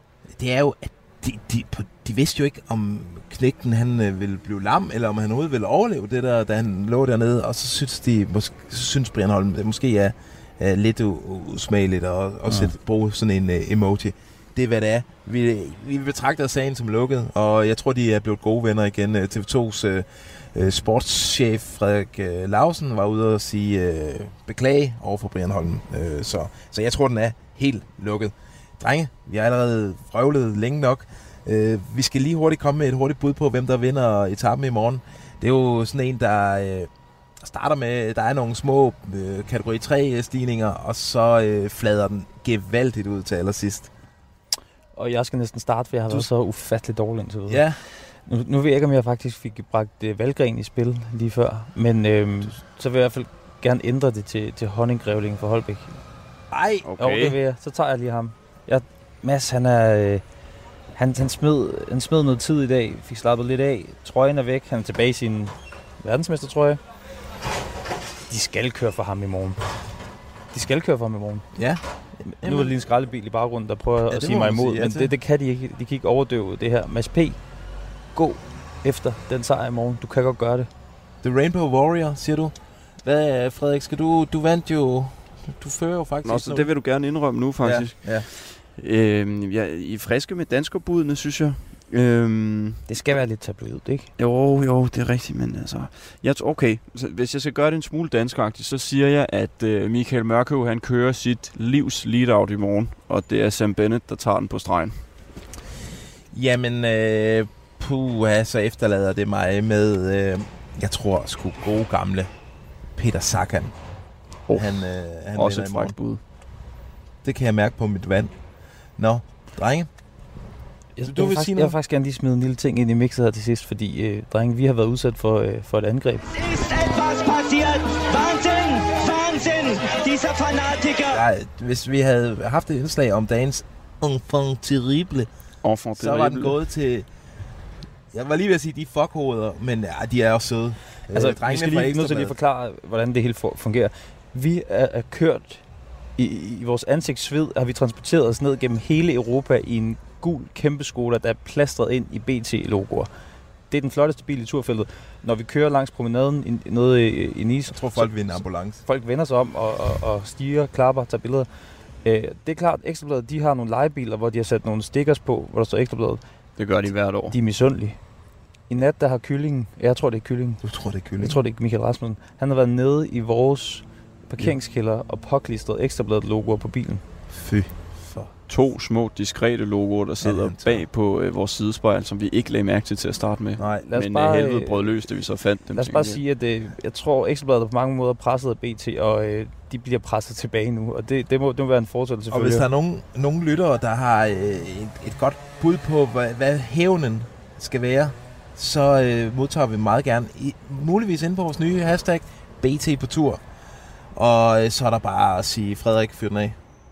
Det er jo, at de, de, de vidste jo ikke, om knægten han øh, ville blive lam, eller om han overhovedet ville overleve det der, da han lå dernede. Og så synes, de, måske, så synes Brian Holm, det måske er, er lidt usmageligt at, at Ja. sætte, bruge sådan en uh, emoji. Det er, hvad det er. Vi, vi betragter sagen som lukket, og jeg tror, de er blevet gode venner igen. Øh, TV2's øh, øh, sportschef Frederik øh, Lausen var ude og sige øh, beklage over for Brian Holm. Øh, så, så jeg tror, den er helt lukket. Drenge, vi har allerede frøvlet længe nok. Øh, vi skal lige hurtigt komme med et hurtigt bud på, hvem der vinder etappen i morgen. Det er jo sådan en, der øh, starter med, der er nogle små øh, kategori 3 stigninger, og så øh, flader den gevaldigt ud til allersidst. Og jeg skal næsten starte, for jeg har Du- været så ufattelig dårlig indtil videre. Ja, Nu, nu ved jeg ikke, om jeg faktisk fik bragt øh, Valgren i spil lige før, men øh, så vil jeg i hvert fald gerne ændre det til, til honninggrævlingen for Holbæk. ej, Okay. Jo, det vil jeg. Så tager jeg lige ham. Jeg, Mads, han er... Øh, han, han, smed, han smed noget tid i dag, fik slappet lidt af. Trøjen er væk, han er tilbage i sin verdensmestertrøje. De skal køre for ham i morgen. De skal køre for ham i morgen. ja. Nu er der lige en skraldebil i baggrunden, der prøver Ja, at sige mig imod, sige ja men til. det, det kan de ikke. De kan ikke overdøve det her. Mads P., gå efter den sejr i morgen. Du kan godt gøre det. The Rainbow Warrior, siger du. Hvad, Frederik, skal du... Du vandt jo... Du fører jo faktisk... Nå, så det vil du gerne indrømme nu, faktisk. Ja, ja. Øhm, ja, I er friske med danskerbudene, synes jeg. Øhm, Det skal være lidt tabloid, ikke? jo, jo, det er rigtigt, men altså... Jeg, tror- okay, så hvis jeg skal gøre det en smule danskagtigt, så siger jeg, at øh, Michael Mørkøv, han kører sit livs lead-out i morgen, og det er Sam Bennett, der tager den på stregen. Jamen, øh, puha, så efterlader det mig med... Øh, jeg tror sgu gode gamle Peter Sagan. Oh, han, øh, han Også et frækt bud. Det kan jeg mærke på mit vand. Nå, drenge. Jeg, Du jeg, vil faktisk, sige jeg vil faktisk gerne lige smide en lille ting ind i mixet her til sidst, fordi øh, drenge, vi har været udsat for, øh, for et angreb. Dieser Fanatiker! Der, hvis vi havde haft et indslag om dagens enfant terrible, Enfant så var den terrible. gået til... Jeg var lige ved at sige, de er fuckhoveder, men ja, de er også søde. Altså, Øh, vi skal lige, nødt til at lige forklare, hvordan det hele fu- fungerer. Vi er, er kørt i, i vores ansigtssved, har vi transporteret os ned gennem hele Europa i en gul kæmpe Skoda, der er plastret ind i BT-logoer. Det er den flotteste bil i turfeltet. Når vi kører langs promenaden i, nede i, i Nice, Jeg tror, folk vil en ambulance. folk vender sig om og, og, og stiger, klapper, tager billeder. Øh, det er klart, Ekstrabladet, de har nogle legebiler, hvor de har sat nogle stickers på, hvor der står Ekstrabladet. Det gør de hvert år. De er misundelige. I nat, der har kyllingen, jeg tror det er kyllingen, Du tror, det er kylling? jeg tror det er Michael Rasmussen, han har været nede i vores parkeringskælder og påklistret Ekstrabladet logoer på bilen. Fy. To små, diskrete logoer, der sidder tager. bag på øh, vores sidespejl, som vi ikke lagde mærke til til at starte med. Nej, Lad os Men bare, bare, helvede øh, brød løs, da vi så fandt dem. Lad os bare sige, at øh, jeg tror, Ekstrabladet er på mange måder presset af BT, og øh, de bliver presset tilbage nu. Og det, det, må, det må være en fortsættelse Og hvis der er nogen, nogen lyttere, der har øh, et, et godt bud på, hvad, hvad hævnen skal være, så øh, modtager vi meget gerne, i, muligvis inde på vores nye hashtag, BT på tur. Og øh, så er der bare at sige, Frederik, fyr den af.